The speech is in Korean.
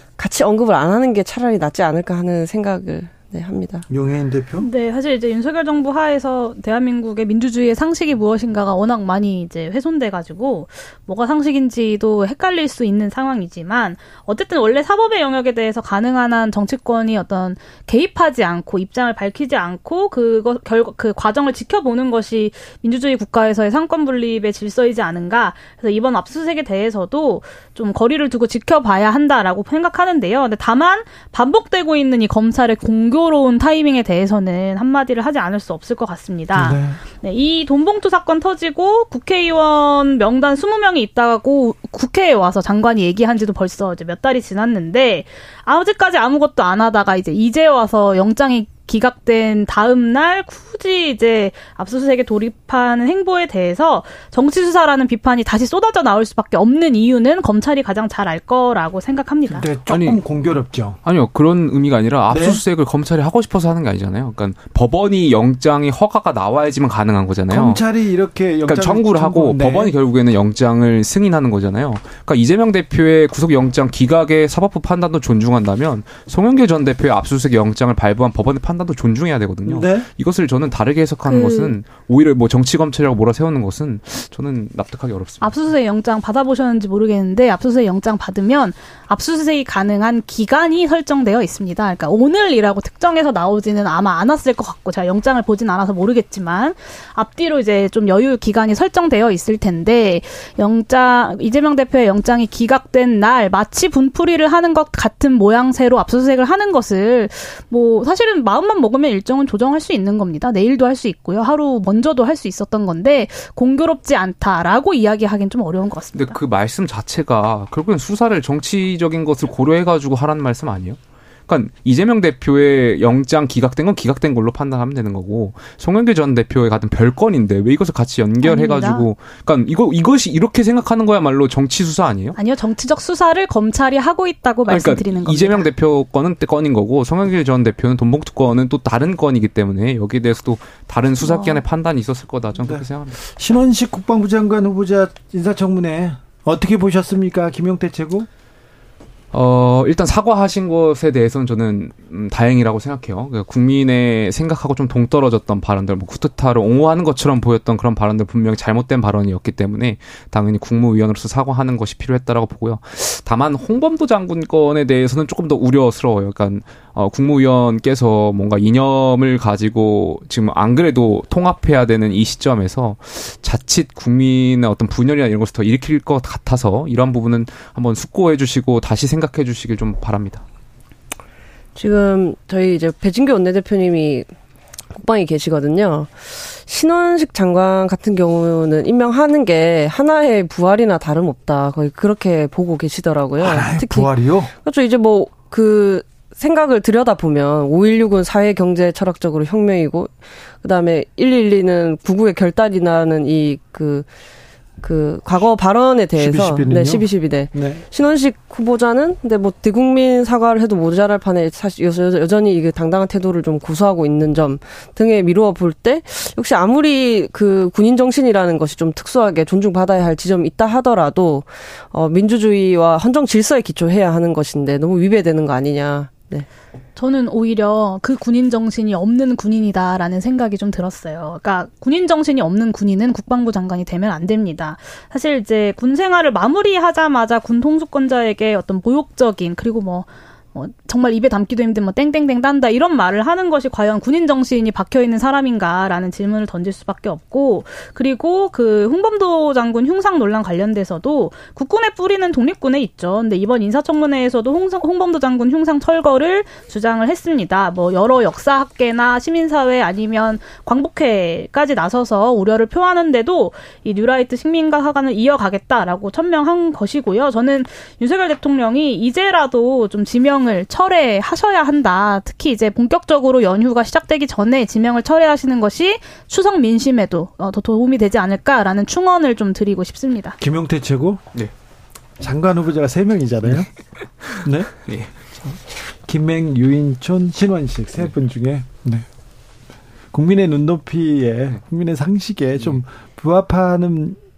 같이 언급을 안 하는 게 차라리 낫지 않을까 하는 생각을 네, 합니다. 용혜인 대표? 네, 사실 이제 윤석열 정부 하에서 대한민국의 민주주의의 상식이 무엇인가가 워낙 많이 이제 훼손돼 가지고 뭐가 상식인지도 헷갈릴 수 있는 상황이지만 어쨌든 원래 사법의 영역에 대해서 가능한 한 정치권이 어떤 개입하지 않고 입장을 밝히지 않고 그거 결과 그 과정을 지켜보는 것이 민주주의 국가에서의 상권 분립의 질서이지 않은가. 그래서 이번 압수수색에 대해서도 좀 거리를 두고 지켜봐야 한다라고 생각하는데요. 근데 다만 반복되고 있는 이 검찰의 공격 공교로운 타이밍에 대해서는 한마디를 하지 않을 수 없을 것 같습니다. 네. 네, 이 돈봉투 사건 터지고 국회의원 명단 20명이 있다고 국회에 와서 장관이 얘기한 지도 벌써 이제 몇 달이 지났는데 아직까지 아무것도 안 하다가 이제 이제 와서 영장이 기각된 다음 날 굳이 이제 압수수색에 돌입하는 행보에 대해서 정치 수사라는 비판이 다시 쏟아져 나올 수밖에 없는 이유는 검찰이 가장 잘 알 거라고 생각합니다. 네, 조금 아니, 공교롭죠. 아니요 그런 의미가 아니라 네. 압수수색을 네? 검찰이 하고 싶어서 하는 게 아니잖아요. 그러니까 법원이 영장이 허가가 나와야지만 가능한 거잖아요. 검찰이 이렇게 그러니까 청구를 하고 네. 법원이 결국에는 영장을 승인하는 거잖아요. 그러니까 이재명 대표의 구속영장 기각의 사법부 판단도 존중한다면 송영길 전 대표의 압수수색 영장을 발부한 법원의 판단 판단도 존중해야 되거든요. 네? 이것을 저는 다르게 해석하는 그... 것은 오히려 뭐 정치 검찰이라고 몰아세우는 것은 저는 납득하기 어렵습니다. 압수수색 영장 받아보셨는지 모르겠는데 압수수색 영장 받으면 압수수색이 가능한 기간이 설정되어 있습니다. 그러니까 오늘이라고 특정해서 나오지는 아마 않았을 것 같고 제가 영장을 보진 않아서 모르겠지만 앞뒤로 이제 좀 여유 기간이 설정되어 있을 텐데 영장 이재명 대표의 영장이 기각된 날 마치 분풀이를 하는 것 같은 모양새로 압수수색을 하는 것을 뭐 사실은 마음 만 먹으면 일정은 조정할 수 있는 겁니다. 내일도 할 수 있고요. 하루 먼저도 할 수 있었던 건데 공교롭지 않다라고 이야기하기는 좀 어려운 것 같습니다. 근데 그 말씀 자체가 결국엔 수사를 정치적인 것을 고려해가지고 하라는 말씀 아니에요? 그러니까 이재명 대표의 영장 기각된 건 기각된 걸로 판단하면 되는 거고 송영길 전 대표의 같은 별건인데 왜 이것을 같이 연결해가지고 그러니까 이거 이것이 이렇게 생각하는 거야말로 정치 수사 아니에요? 아니요 정치적 수사를 검찰이 하고 있다고 그러니까 말씀드리는 겁니다. 이재명 대표 건은 건인 거고 송영길 전 대표는 돈봉투 건은 또 다른 건이기 때문에 여기에 대해서도 다른 수사기관의 어. 판단이 있었을 거다 저는 네. 그렇게 생각합니다. 신원식 국방부 장관 후보자 인사청문회 어떻게 보셨습니까, 김용태 최고? 어, 일단 사과하신 것에 대해서는 저는 음, 다행이라고 생각해요. 그러니까 국민의 생각하고 좀 동떨어졌던 발언들, 뭐 쿠데타를 옹호하는 것처럼 보였던 그런 발언들 분명히 잘못된 발언이었기 때문에 당연히 국무위원으로서 사과하는 것이 필요했다라고 보고요. 다만 홍범도 장군 건에 대해서는 조금 더 우려스러워요. 그러니까 어, 국무위원께서 뭔가 이념을 가지고 지금 안 그래도 통합해야 되는 이 시점에서 자칫 국민의 어떤 분열이나 이런 것을 더 일으킬 것 같아서 이러한 부분은 한번 숙고해 주시고 다시 생각해 주시길 좀 바랍니다. 지금 저희 이제 배진규 원내대표님이 국방에 계시거든요. 신원식 장관 같은 경우는 임명하는 게 하나의 부활이나 다름없다. 거의 그렇게 보고 계시더라고요. 특히 부활이요? 그렇죠. 이제 뭐그 생각을 들여다보면 5.16은 사회 경제 철학적으로 혁명이고 그다음에 112는 구구의 결단이 나는 이그 그 과거 발언에 대해서 12, 네, 12, 12대. 네. 신원식 후보자는 근데 뭐 대국민 사과를 해도 모자랄 판에 사실 여전히 이게 당당한 태도를 좀 고수하고 있는 점 등에 미루어 볼 때 역시 아무리 그 군인 정신이라는 것이 좀 특수하게 존중받아야 할 지점이 있다 하더라도 어 민주주의와 헌정 질서에 기초해야 하는 것인데 너무 위배되는 거 아니냐. 네. 저는 오히려 그 군인 정신이 없는 군인이다라는 생각이 좀 들었어요. 그러니까 군인 정신이 없는 군인은 국방부 장관이 되면 안 됩니다. 사실 이제 군 생활을 마무리하자마자 군 통수권자에게 어떤 모욕적인 그리고 뭐 뭐 정말 입에 담기도 힘든 뭐 땡땡땡 딴다 이런 말을 하는 것이 과연 군인 정신이 박혀 있는 사람인가라는 질문을 던질 수밖에 없고 그리고 그 홍범도 장군 흉상 논란 관련돼서도 국군의 뿌리는 독립군에 있죠. 근데 이번 인사청문회에서도 홍, 홍범도 장군 흉상 철거를 주장을 했습니다. 뭐 여러 역사학계나 시민사회 아니면 광복회까지 나서서 우려를 표하는데도 이 뉴라이트 식민가 하관을 이어가겠다라고 천명한 것이고요. 저는 윤석열 대통령이 이제라도 좀 지명 지명을 철회하셔야 한다. 특히 이제 본격적으로 연휴가 시작되기 전에 지명을 철회하시는 것이 추석 민심에도 어, 더 도움이 되지 않을까라는 충언을 좀 드리고 싶습니다. 김용태 최고? 네. 장관 후보자가 3명이잖아요. 네? 네. 김맹, 유인촌, 신원식 세 분 중에 네. 국민의 눈높이에 국민의 상식에 좀 부합하는